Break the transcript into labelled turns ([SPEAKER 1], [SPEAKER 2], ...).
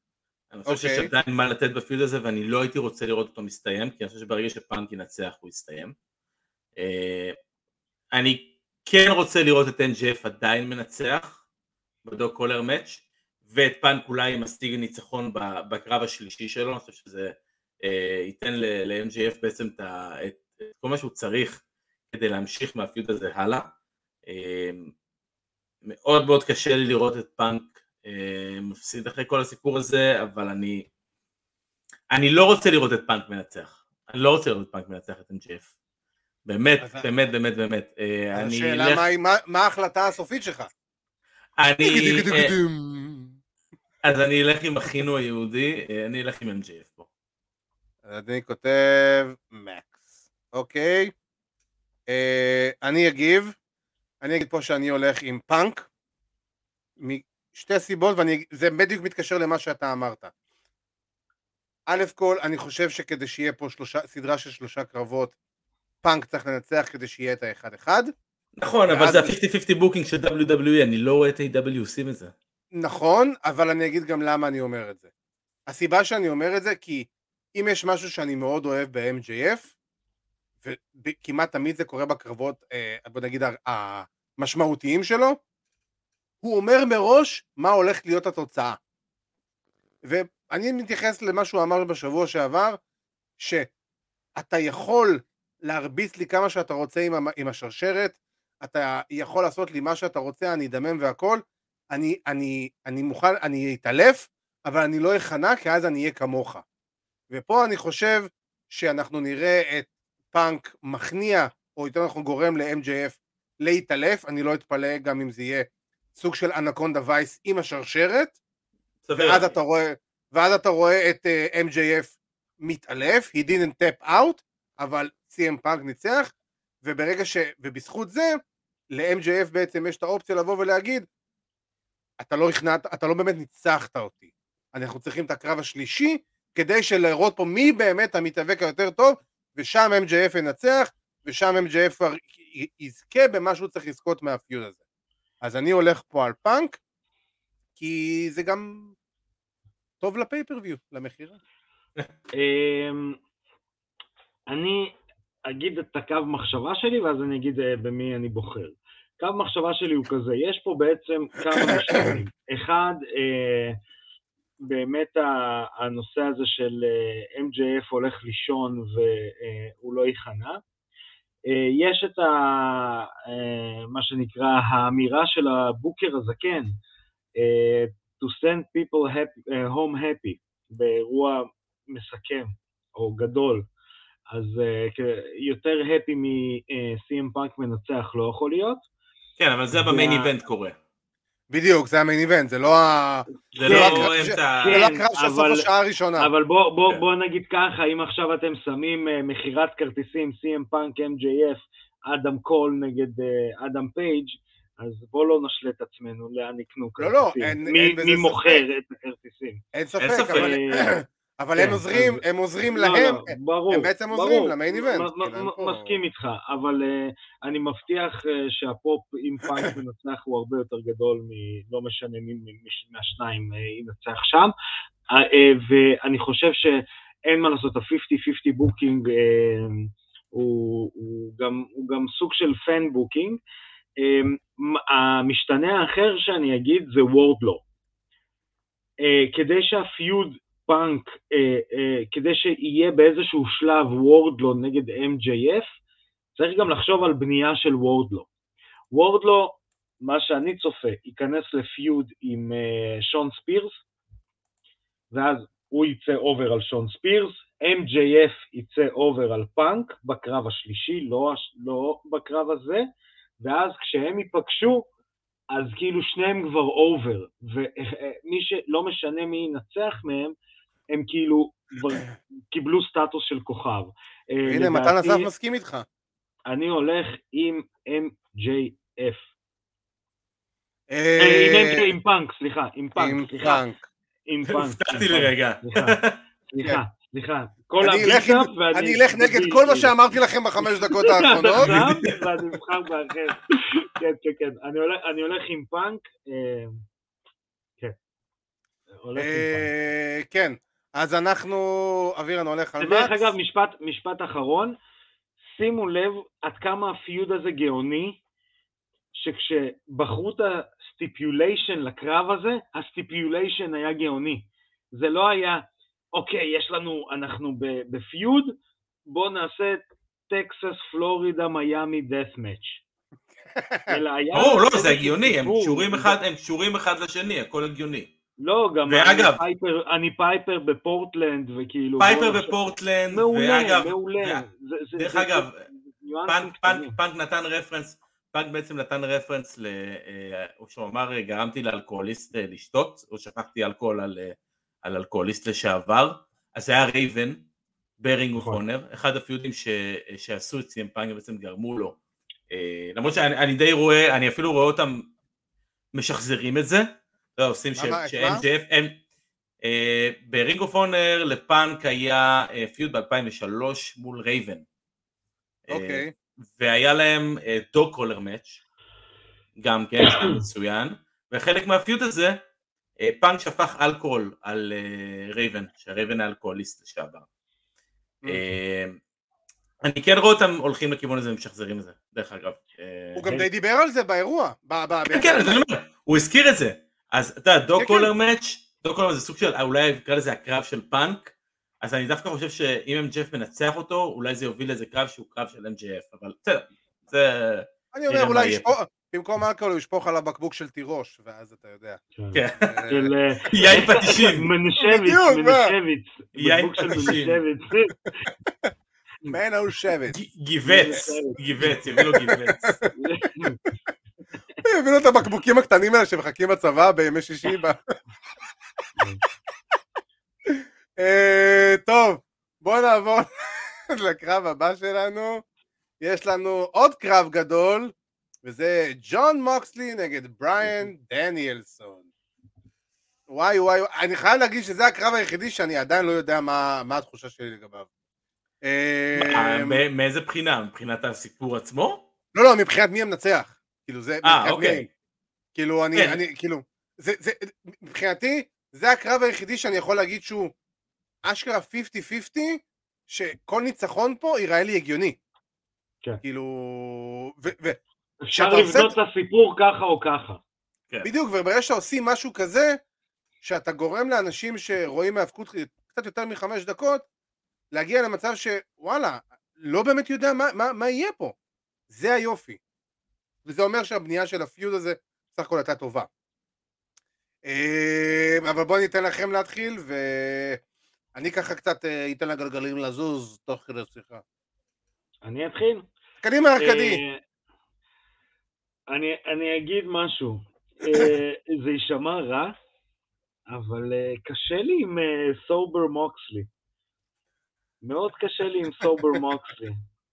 [SPEAKER 1] אני חושב שיש
[SPEAKER 2] אוקיי.
[SPEAKER 1] עדיין מה לתת בפיוד הזה ואני לא הייתי רוצה לראות אותו מסתיים, כי אני חושב שברגע שפאנק ינצח הוא יסתיים. אה, אני כן רוצה לראות את NGF עדיין מנצח בדוק קולר מאץ', ואת פאנק אולי הסטיג ניצחון בקרב השלישי שלו, אני חושב שזה אה, ייתן ל-MGF בעצם את את כל מה שהוא צריך כדי להמשיך מהפיוד הזה הלאה. אה, מאוד מאוד קשה לי לראות את פאנק אה, מפסיד אחרי כל הסיפור הזה, אבל אני אני לא רוצה לראות את פאנק מנצח. אני לא רוצה לראות את פאנק מנצח את MGF. באמת,
[SPEAKER 2] אז-
[SPEAKER 1] באמת, באמת, באמת. אה,
[SPEAKER 2] השאלה
[SPEAKER 1] אלך-
[SPEAKER 2] מה מה- ההחלטה הסופית שלך?
[SPEAKER 1] אני... אה, אז אני אלך עם אחינו היהודי, אה, אני אלך עם MJF פה.
[SPEAKER 2] אז אני כותב מקס, אוקיי. אה, אני אגיב, אני אגיד פה שאני הולך עם פאנק, משתי סיבות, וזה בדיוק מתקשר למה שאתה אמרת. א' כל, אני חושב שכדי שיהיה פה שלושה, סדרה של שלושה קרבות, פאנק צריך לנצח כדי שיהיה את האחד-אחד.
[SPEAKER 1] נכון, אבל זה ה-50-50 בוקינג של WWE, אני לא רואה את A.W. עושים את זה.
[SPEAKER 2] נכון, אבל אני אגיד גם למה אני אומר את זה. הסיבה שאני אומר את זה, כי אם יש משהו שאני מאוד אוהב ב-MJF, וכמעט תמיד זה קורה בקרבות, אה, בוא נגיד, המשמעותיים שלו, הוא אומר מראש מה הולך להיות התוצאה. ואני מתייחס למה שהוא אמר בשבוע שעבר, שאתה יכול להרביץ לי כמה שאתה רוצה עם, עם השרשרת, אתה יכול לעשות לי מה שאתה רוצה, אני אדמם והכל, אני, אני, אני מוכן, אני אתעלף, אבל אני לא אכנע, כי אז אני אהיה כמוך. ופה אני חושב שאנחנו נראה את פאנק מכניע, או יותר נכון גורם ל-MJF להתעלף, אני לא אתפלא גם אם זה יהיה סוג של אנקונדה וייס עם השרשרת. ואז אתה רואה, ואז אתה רואה את uh, MJF מתעלף, he didn't tap out, אבל CM פאנק ניצח, וברגע ש... ובזכות זה, ל-MJF בעצם יש את האופציה לבוא ולהגיד, אתה לא הכנעת, אתה לא באמת ניצחת אותי. אנחנו צריכים את הקרב השלישי, כדי שלראות פה מי באמת המתאבק היותר טוב, ושם MJF ינצח, ושם MJF יזכה במה שהוא צריך לזכות מהפיוד הזה. אז אני הולך פה על פאנק, כי זה גם טוב לפייפריוויו, למכירה.
[SPEAKER 3] אמ, אני אגיד את הקו מחשבה שלי ואז אני אגיד אה, במי אני בוחר. קו מחשבה שלי הוא כזה, יש פה בעצם כמה משתנים. אחד, אה, באמת הנושא הזה של אה, MJF הולך לישון והוא לא ייכנע. אה, יש את ה, אה, מה שנקרא האמירה של הבוקר הזקן, אה, to send people happy, home happy, באירוע מסכם או גדול, אז יותר happy מ-CM פאנק מנצח לא יכול להיות.
[SPEAKER 1] כן, אבל זה במיין איבנט קורה.
[SPEAKER 2] בדיוק, זה המיין איבנט, זה לא ה-
[SPEAKER 1] זה
[SPEAKER 3] כן,
[SPEAKER 1] לא
[SPEAKER 2] הקרב. זה לא
[SPEAKER 3] כן,
[SPEAKER 2] הקרב של סוף
[SPEAKER 3] אבל-
[SPEAKER 2] השעה הראשונה.
[SPEAKER 3] אבל בוא, בוא,
[SPEAKER 1] כן.
[SPEAKER 3] נגיד ככה, אם עכשיו אתם שמים uh, מכירת כרטיסים CM פאנק MJF, אדם קול נגד uh, אדם פייג', אז בוא לא נשלה את עצמנו לאן יקנו
[SPEAKER 2] לא, לא,
[SPEAKER 3] כרטיסים.
[SPEAKER 2] אין-
[SPEAKER 3] מי,
[SPEAKER 2] אין בזה
[SPEAKER 3] מי
[SPEAKER 2] ספק.
[SPEAKER 3] מוכר את הכרטיסים?
[SPEAKER 2] אין ספק,
[SPEAKER 1] ספק.
[SPEAKER 2] אבל-
[SPEAKER 3] אה,
[SPEAKER 2] אבל
[SPEAKER 3] כן,
[SPEAKER 2] הם עוזרים, הם עוזרים
[SPEAKER 3] לא,
[SPEAKER 2] להם,
[SPEAKER 3] לא,
[SPEAKER 2] הם בעצם עוזרים. למיין איבנט, כאילו,
[SPEAKER 3] מסכים איתך, אבל uh, אני מבטיח uh, שהפופ עם פאנק מנצח הוא הרבה יותר גדול מלא משנה מי מהשניים uh, ינצח שם, ואני חושב שאין מה לעשות, ה-50-50 בוקינג הוא, גם, סוג של פן בוקינג. המשתנה האחר שאני אגיד זה וורדלו. כדי שהפיוד פאנק, אה, אה, כדי שיהיה באיזשהו שלב וורדלו נגד MJF, צריך גם לחשוב על בנייה של וורדלו. וורדלו, מה שאני צופה, ייכנס לפיוד עם אה, שון ספירס, ואז הוא יצא אובר על שון ספירס, MJF יצא אובר על פאנק בקרב השלישי, לא, לא בקרב הזה, ואז כשהם ייפגשו, אז כאילו שניהם כבר אובר, ומי שלא משנה מי ינצח מהם, הם כאילו כבר קיבלו סטטוס של כוכב. אה,
[SPEAKER 2] הנה, מתן אסף מסכים איתך.
[SPEAKER 3] אני הולך עם MJF.
[SPEAKER 2] אה,
[SPEAKER 3] אה, עם פאנק, סליחה, עם פאנק, סליחה. עם פאנק.
[SPEAKER 1] הופתעתי
[SPEAKER 3] פאנק.
[SPEAKER 1] לרגע.
[SPEAKER 3] סליחה, סליחה. כל
[SPEAKER 2] אני אלך עם-
[SPEAKER 3] הביטאפ ואני...
[SPEAKER 2] אני אלך נגד כל מה שאמרתי לכם בחמש דקות האחרונות.
[SPEAKER 3] ואני אבחר באחר. כן, כן, כן. אני הולך- עם פאנק. כן.
[SPEAKER 2] אז אנחנו, אבירן הולך על מקס.
[SPEAKER 3] אגב, משפט, משפט אחרון, שימו לב עד כמה הפיוד הזה גאוני, שכשבחרו את הסטיפוליישן לקרב הזה, הסטיפוליישן היה גאוני. זה לא היה, אוקיי, יש לנו, אנחנו ב- בפיוד, בואו נעשה טקסס, פלורידה, מיאמי, death match. אלא היה...
[SPEAKER 1] ברור, לא, זה הגיוני, הם קשורים אחד לשני, הכל הגיוני.
[SPEAKER 3] לא, גם
[SPEAKER 1] ואגב-
[SPEAKER 3] אני פייפר, אני פייפר בפורטלנד, וכאילו...
[SPEAKER 1] פייפר בפורטלנד,
[SPEAKER 3] מעולה,
[SPEAKER 1] ואגב,
[SPEAKER 3] מעולה. זה-
[SPEAKER 1] דרך
[SPEAKER 3] זה-
[SPEAKER 1] אגב, פאנק, פאנק, פאנק נתן רפרנס, פאנק בעצם נתן רפרנס, ל, או שהוא אמר גרמתי לאלכוהוליסט לשתות, או שפכתי אלכוהול על, על אלכוהוליסט לשעבר, אז זה היה רייבן, ברינג אוף אונר, אחד הפיודים ש, שעשו את סי.אם פאנק בעצם גרמו לו, למרות שאני די רואה, אני אפילו רואה אותם משחזרים את זה, לא, עושים ש-MJF, אה, ברינג אוף אונר לפאנק היה פיוד ב-2003 מול רייבן.
[SPEAKER 2] אוקיי.
[SPEAKER 1] והיה להם דוג קולר מאץ', גם כן, מצוין, וחלק מהפיוד הזה, פאנק שפך אלכוהול על רייבן, שהרייבן היה אלכוהוליסט לשעבר. אני כן רואה אותם הולכים לכיוון הזה ומשחזרים את זה, דרך אגב.
[SPEAKER 2] הוא גם די דיבר על זה באירוע.
[SPEAKER 1] כן, כן, הוא הזכיר את זה. אז אתה יודע, דוק קולר מאץ', דוק קולר זה סוג של, אולי נקרא לזה הקרב של פאנק, אז אני דווקא חושב שאם MJF מנצח אותו, אולי זה יוביל לאיזה קרב שהוא קרב של MJF, אבל בסדר, זה...
[SPEAKER 2] אני אומר, אולי ישפוך, במקום אלכוהול הוא ישפוך על הבקבוק של תירוש, ואז אתה יודע.
[SPEAKER 1] כן. של יין פטישים.
[SPEAKER 3] מנשביץ, מנשביץ.
[SPEAKER 1] יין פטישים.
[SPEAKER 2] מנו שבט.
[SPEAKER 1] גיבץ, גיבץ, יביא לו גיבץ.
[SPEAKER 2] הביאו את הבקבוקים הקטנים האלה שמחכים בצבא בימי שישי. טוב, בואו נעבור לקרב הבא שלנו. יש לנו עוד קרב גדול, וזה ג'ון מוקסלי נגד בריאן דניאלסון. וואי וואי, אני חייב להגיד שזה הקרב היחידי שאני עדיין לא יודע מה, מה התחושה שלי לגביו.
[SPEAKER 1] מאיזה בחינה? מבחינת הסיפור עצמו?
[SPEAKER 2] לא, לא, מבחינת מי המנצח. כאילו זה,
[SPEAKER 1] אה, אוקיי.
[SPEAKER 2] כאילו אני, כן. אני, כאילו, זה, זה, מבחינתי, זה הקרב היחידי שאני יכול להגיד שהוא אשכרה 50-50, שכל ניצחון פה ייראה לי הגיוני.
[SPEAKER 3] כן.
[SPEAKER 2] כאילו, ו... ו
[SPEAKER 3] אפשר לבנות את הסיפור ככה או ככה.
[SPEAKER 2] כן. בדיוק, וברגע שעושים משהו כזה, שאתה גורם לאנשים שרואים האבקות קצת יותר מחמש דקות, להגיע למצב שוואלה, לא באמת יודע מה, מה, מה יהיה פה. זה היופי. וזה אומר שהבנייה של הפיוד הזה סך הכל הייתה טובה. אה, אבל בואו ניתן לכם להתחיל, ואני ככה קצת אה, אתן לגלגלים לזוז תוך כדי שיחה.
[SPEAKER 3] אני אתחיל?
[SPEAKER 2] קדימה, קדי.
[SPEAKER 3] אה, אני, אני אגיד משהו. זה יישמע רע, אבל קשה לי עם סובר מוקסלי. מאוד קשה לי עם סובר מוקסלי.